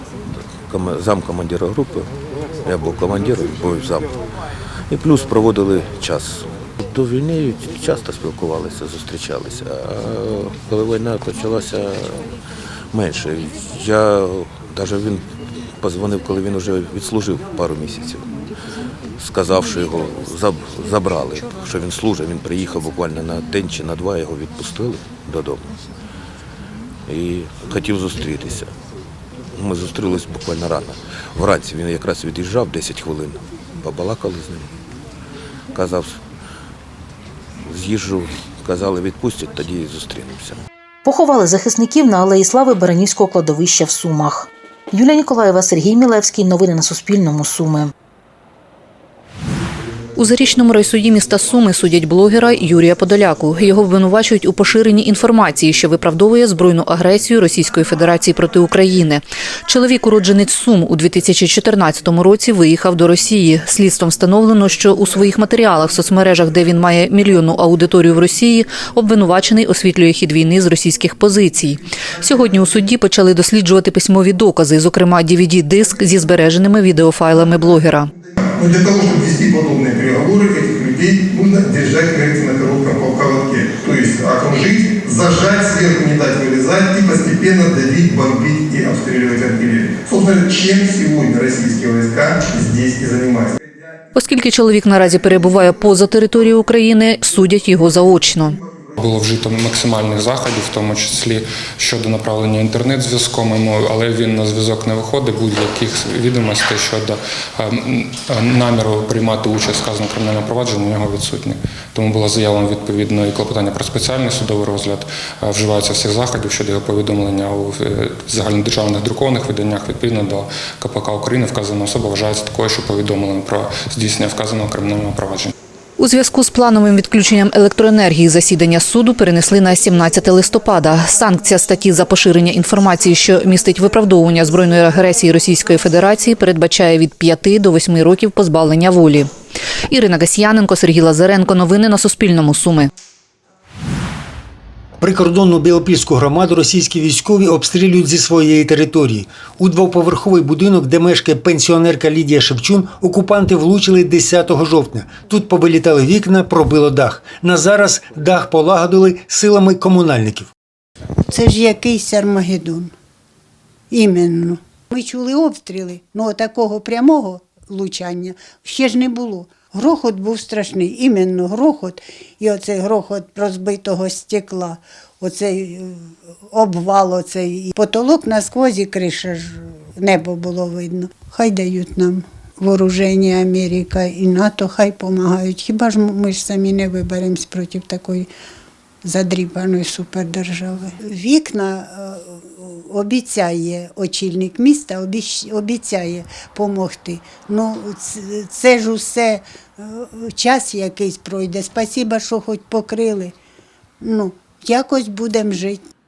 замкомандира групи. Я був командиром, був зам. І плюс проводили час. До війни часто спілкувалися, зустрічалися. А коли війна почалася, менше. Я навіть він позвонив, коли він вже відслужив пару місяців. Сказав, що його забрали, що він служив, він приїхав буквально на день чи на два, його відпустили додому і хотів зустрітися. Ми зустрілись буквально рано. Вранці він якраз від'їжджав 10 хвилин, побалакали з ним. сказав, з'їжджу, сказали, відпустять, тоді зустрінемося. Поховали захисників на алеї слави Баранівського кладовища в Сумах. Юлія Ніколаєва, Сергій Мілевський. Новини на Суспільному. Суми. У зарічному райсуді міста Суми судять блогера Юрія Подоляку. Його обвинувачують у поширенні інформації, що виправдовує збройну агресію Російської Федерації проти України. Чоловік, уродженець Сум, у 2014 році виїхав до Росії. Слідством встановлено, що у своїх матеріалах в соцмережах, де він має мільйонну аудиторію в Росії, обвинувачений освітлює хід війни з російських позицій. Сьогодні у суді почали досліджувати письмові докази, зокрема DVD-диск зі збереженими відеофайлами блогера. Для того, чтобы вести подобные фигуры этих людей нужно держать, говорится, на коротком поводке. То есть окружить, зажать сверху, не дать вылезать и постепенно давить, бомбить и обстреливать артиллерию. Собственно, чем сегодня российские войска здесь и занимаются. Оскільки чоловік наразі перебуває поза територією України, судять його заочно. Було вжито максимальних заходів, в тому числі щодо направлення інтернет-зв'язку, йому, але він на зв'язок не виходить. Будь-яких відомостей щодо е, е, наміру приймати участь в сказаному кримінальному провадженні у нього відсутні. Тому було заявлено відповідно і клопотання про спеціальний судовий розгляд. Е, Вживаються всіх заходів щодо його повідомлення у загальнодержавних друкованих виданнях. Відповідно до КПК України вказана особа вважається такою, що повідомлена про здійснення вказаного кримінального провадження. У зв'язку з плановим відключенням електроенергії засідання суду перенесли на 17 листопада. Санкція статті за поширення інформації, що містить виправдовування збройної агресії Російської Федерації, передбачає від 5 до 8 років позбавлення волі. Ірина Гасьяненко, Сергій Лазаренко. Новини на Суспільному. Суми. Прикордонну Білопільську громаду російські військові обстрілюють зі своєї території. У двоповерховий будинок, де мешкає пенсіонерка Лідія Шевчун, окупанти влучили 10 жовтня. Тут повилітали вікна, пробило дах. На зараз дах полагодили силами комунальників. Це ж якийсь Армагеддон. Іменно. Ми чули обстріли, але такого прямого влучання ще ж не було. Грохот був страшний, іменно грохот, і оцей грохот розбитого стекла, оцей е, обвал, оцей потолок насквозь і криша ж небо було видно. Хай дають нам вооруження Америка і НАТО, хай допомагають. Хіба ж ми ж самі не виберемось проти такої задріпаної супердержави. Вікна е, обіцяє очільник міста, обіцяє допомогти. Ну, це, ж усе е, час якийсь пройде. Спасіба, що хоч покрили. Ну, якось будемо жити.